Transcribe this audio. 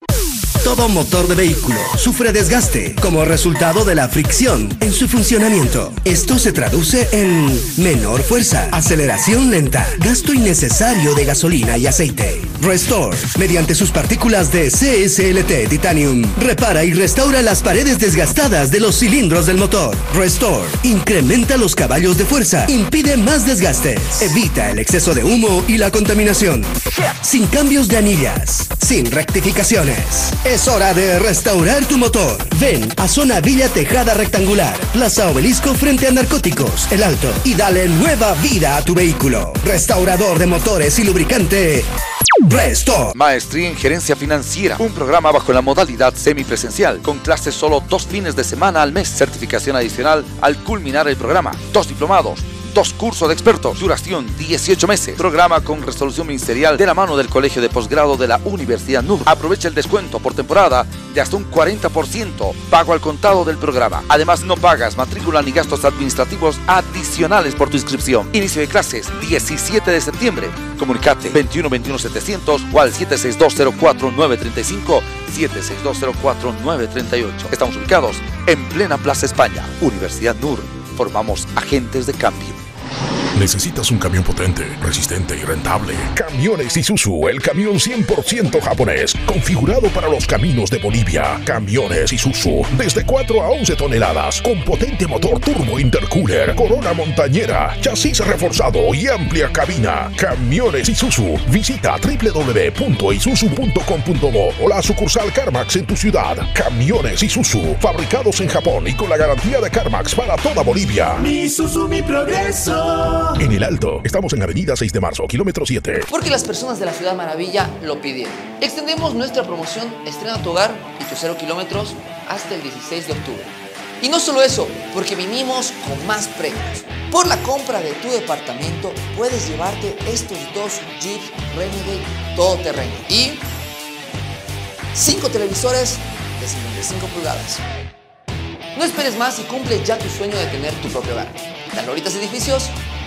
Todo motor de vehículo sufre desgaste como resultado de la fricción en su funcionamiento. Esto se traduce en menor fuerza, aceleración lenta, gasto innecesario de gasolina y aceite. Restore, mediante sus partículas de CSLT Titanium, repara y restaura las paredes desgastadas de los cilindros del motor. Restore, incrementa los caballos de fuerza, impide más desgastes, evita el exceso de humo y la contaminación. Sin cambios de anillas, sin rectificaciones. Es hora de restaurar tu motor. Ven a Zona Villa Tejada Rectangular, Plaza Obelisco frente a Narcóticos, El Alto, y dale nueva vida a tu vehículo. Restaurador de motores y lubricante. Restore. Maestría en Gerencia Financiera, un programa bajo la modalidad semipresencial, con clases solo dos fines de semana al mes, certificación adicional al culminar el programa, dos diplomados, dos cursos de expertos, duración 18 meses, programa con resolución ministerial de la mano del Colegio de Posgrado de la Universidad NUR. Aprovecha el descuento por temporada de hasta un 40%, pago al contado del programa. Además, no pagas matrícula ni gastos administrativos adicionales por tu inscripción. Inicio de clases 17 de septiembre. Comunicate 21 21 700 o al 76204 935 76204 938. Estamos ubicados en plena Plaza España, Universidad NUR. Formamos agentes de cambio. ¿Necesitas un camión potente, resistente y rentable? Camiones Isuzu, el camión 100% japonés, configurado para los caminos de Bolivia. Camiones Isuzu, desde 4 a 11 toneladas, con potente motor turbo intercooler, corona montañera, chasis reforzado y amplia cabina. Camiones Isuzu, visita www.isuzu.com.bo o la sucursal CarMax en tu ciudad. Camiones Isuzu, fabricados en Japón y con la garantía de CarMax para toda Bolivia. Mi Isuzu, mi progreso. En el Alto, estamos en Avenida 6 de Marzo, kilómetro 7. Porque las personas de la Ciudad Maravilla lo pidieron. Extendemos nuestra promoción Estrena tu hogar y tus cero kilómetros hasta el 16 de octubre. Y no solo eso, porque vinimos con más premios. Por la compra de tu departamento puedes llevarte estos dos Jeep Renegade todoterreno y 5 televisores de 55 pulgadas. No esperes más y cumple ya tu sueño de tener tu propio hogar. Las Loritas Edificios